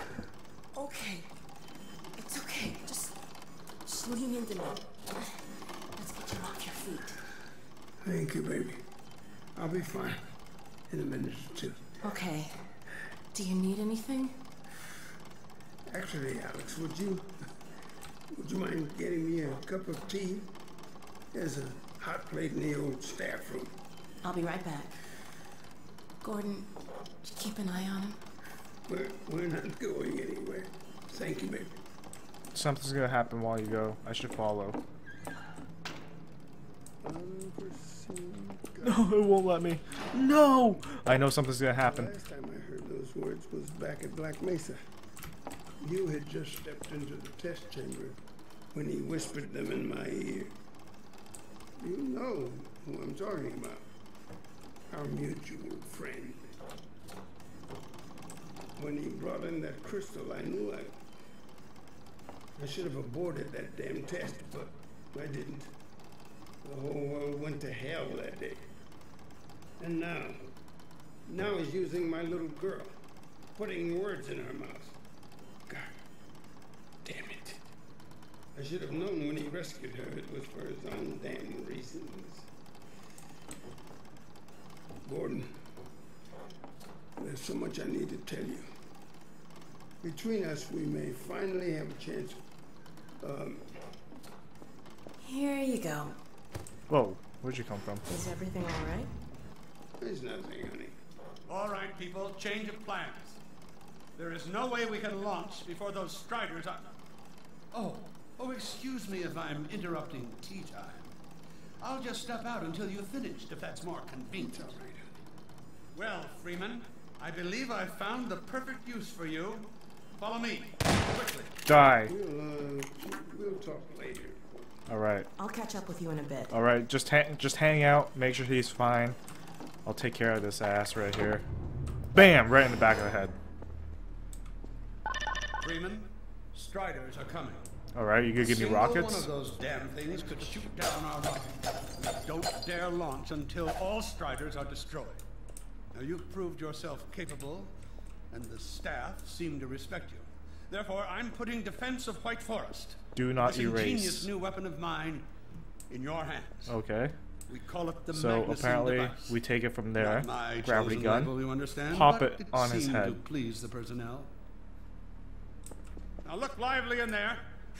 Okay. It's okay. Just, just lean into me. Let's get you off your feet. Thank you, baby. I'll be fine in a minute or two. Okay. Do you need anything? Actually, Alyx, would you would you mind getting me a cup of tea? There's a hot plate in the old staff room. I'll be right back. Gordon, you keep an eye on him. We're, we're not going anywhere. Thank you, baby. Something's gonna happen while you go. I should follow. Unforeseen No, it won't let me. No! I know something's gonna happen. Last time I heard those words was back at Black Mesa. You had just stepped into the test chamber when he whispered them in my ear. You know who I'm talking about. Our mutual friend. When he brought in that crystal, I knew I. I should have aborted that damn test, but I didn't. The whole world went to hell that day. And now, now he's using my little girl, putting words in her mouth. God damn it. I should have known when he rescued her it was for his own damn reasons. Gordon, there's so much I need to tell you. Between us, we may finally have a chance. Um, Here you go. Whoa, where'd you come from? Is everything all right? there's nothing, honey. All right, people, change of plans. There is no way we can launch before those striders are. Oh, oh, excuse me if I'm interrupting tea time. I'll just step out until you've finished, if that's more convenient. All right, honey. Well, Freeman, I believe I've found the perfect use for you. Follow me, quickly. Die. We'll, uh, we'll talk later. All right. I'll catch up with you in a bit. All right. Just hang, just hang out. Make sure he's fine. I'll take care of this ass right here. Bam! Right in the back of the head. Freeman, striders are coming. All right. You could give me Single rockets. one of those damn things could shoot down our rocket. We don't dare launch until all striders are destroyed. Now you've proved yourself capable, and the staff seem to respect you. Therefore, I'm putting defense of White Forest. Do not this erase. ingenious new weapon of mine in your hands. Okay. We call it the So Magnusson apparently device. we take it from there. Not my Gravity gun. label, you understand? Pop but it on his seemed to please the personnel. Now look lively in there.